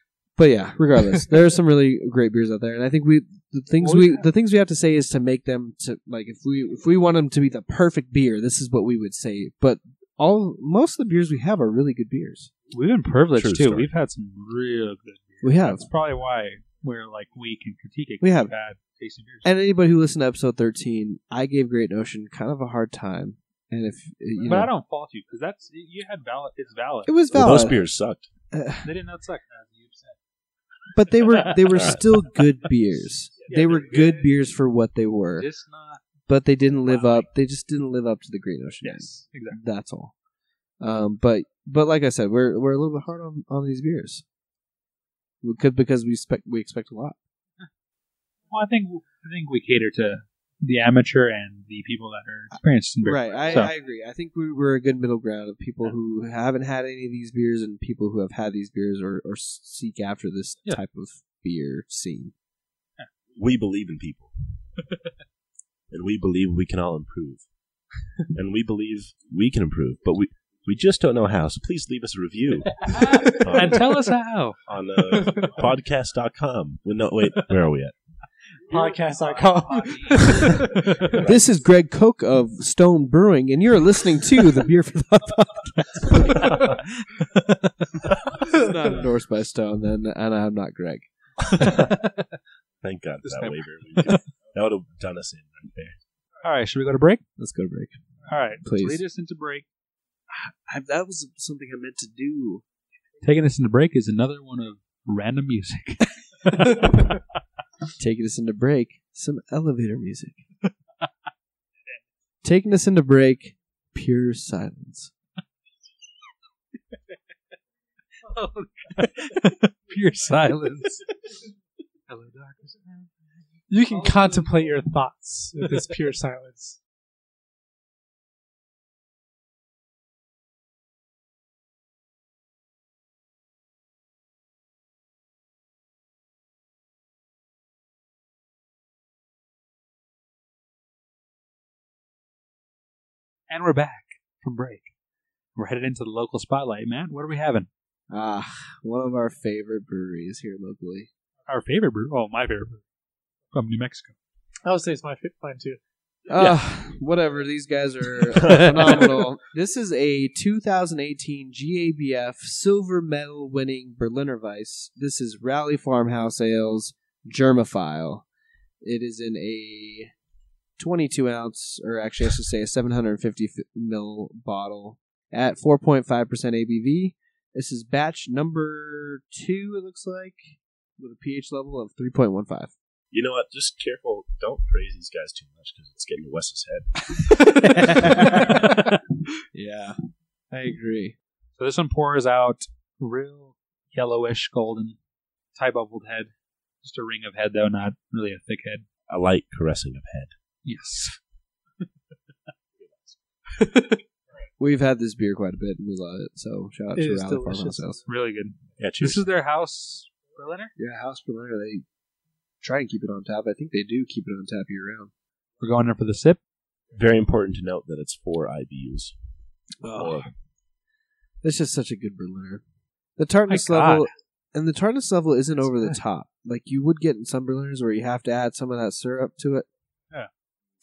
But yeah, regardless, there are some really great beers out there, and I think we the things Oh, we yeah. the things we have to say is to make them to like if we if we want them to be the perfect beer, this is what we would say. But all most of the beers we have are really good beers. We've been privileged True too. story. We've had some real good. beer. We have. That's probably why we're like we can critique it. We 'cause have. we've had tasty beers. And anybody who listened to episode thirteen, I gave Great Notion kind of a hard time, and if you but I know, don't fault you because that's you had valid. It's valid. it was Well, valid, those beers sucked. They did not suck. As you said. but they were they were still good beers. they Yeah, they're were good. good beers for what they were, Just not. but they didn't live Wow. up. They just didn't live up to the Great Notion. Yes, exactly. That's all. Um, but but like I said, we're we're a little bit hard on, on these beers. We could because we expect we expect a lot. Well, I think I think we cater to the amateur and the people that are experienced in beer. I, So- I agree. I think we, we're a good middle ground of people who haven't had any of these beers and people who have had these beers or, or seek after this Yeah. type of beer scene. We believe in people, and we believe we can all improve, and we believe we can improve, but we we just don't know how. So please leave us a review and tell us how. on uh, podcast.com. Well, no, wait, where are we at? Podcast.com. This is Greg Koch of Stone Brewing, and you're listening to the Beer for Thought podcast. this is not endorsed by Stone, then, and I'm not Greg. Thank God for This that time. waiver. We could- that would have done us in right there. All right, should we go to break? Let's go to break. All right, Please. lead us into break. I, that was something I meant to do. Taking us into break is another one of random music. Taking us into break, some elevator music. Taking us into break, pure silence. Pure silence. Hello, darkness. You can contemplate your thoughts with this pure silence. And we're back from break. We're headed into the local spotlight. Matt, what are we having? Ah, one of our favorite breweries here locally. Our favorite brew. Oh, my favorite brew. From New Mexico. I would say it's my fi- mine too. Ah, whatever. These guys are uh, phenomenal. This is a 2018 GABF silver medal winning Berliner Weiss. This is Rally Farmhouse Ales Germophile. It is in a 22 ounce, or actually, I should say a 750 f- ml bottle at 4.5% ABV. This is batch number two, it looks like, with a pH level of 3.15. You know what? Just careful. Don't praise these guys too much because it's getting to Wes's head. yeah, I agree. So this one pours out real yellowish golden, tie bubbled head. Just a ring of head, though, not really a thick head. I like caressing of head. Yes. We've had this beer quite a bit and we love it. So shout out It to is Rally Farmhouse delicious. Sales. Really good. Yeah, This cheers. is their house Berliner. Yeah, House Berliner, they try and keep it on tap. I think they do keep it on tap year round. We're going in for the sip. Very important to note that it's four IBUs. Ah, Oh. That's just such a good Berliner. The tartness My God. level and the tartness level isn't over the top. Like you would get in some Berliners where you have to add some of that syrup to it. Yeah.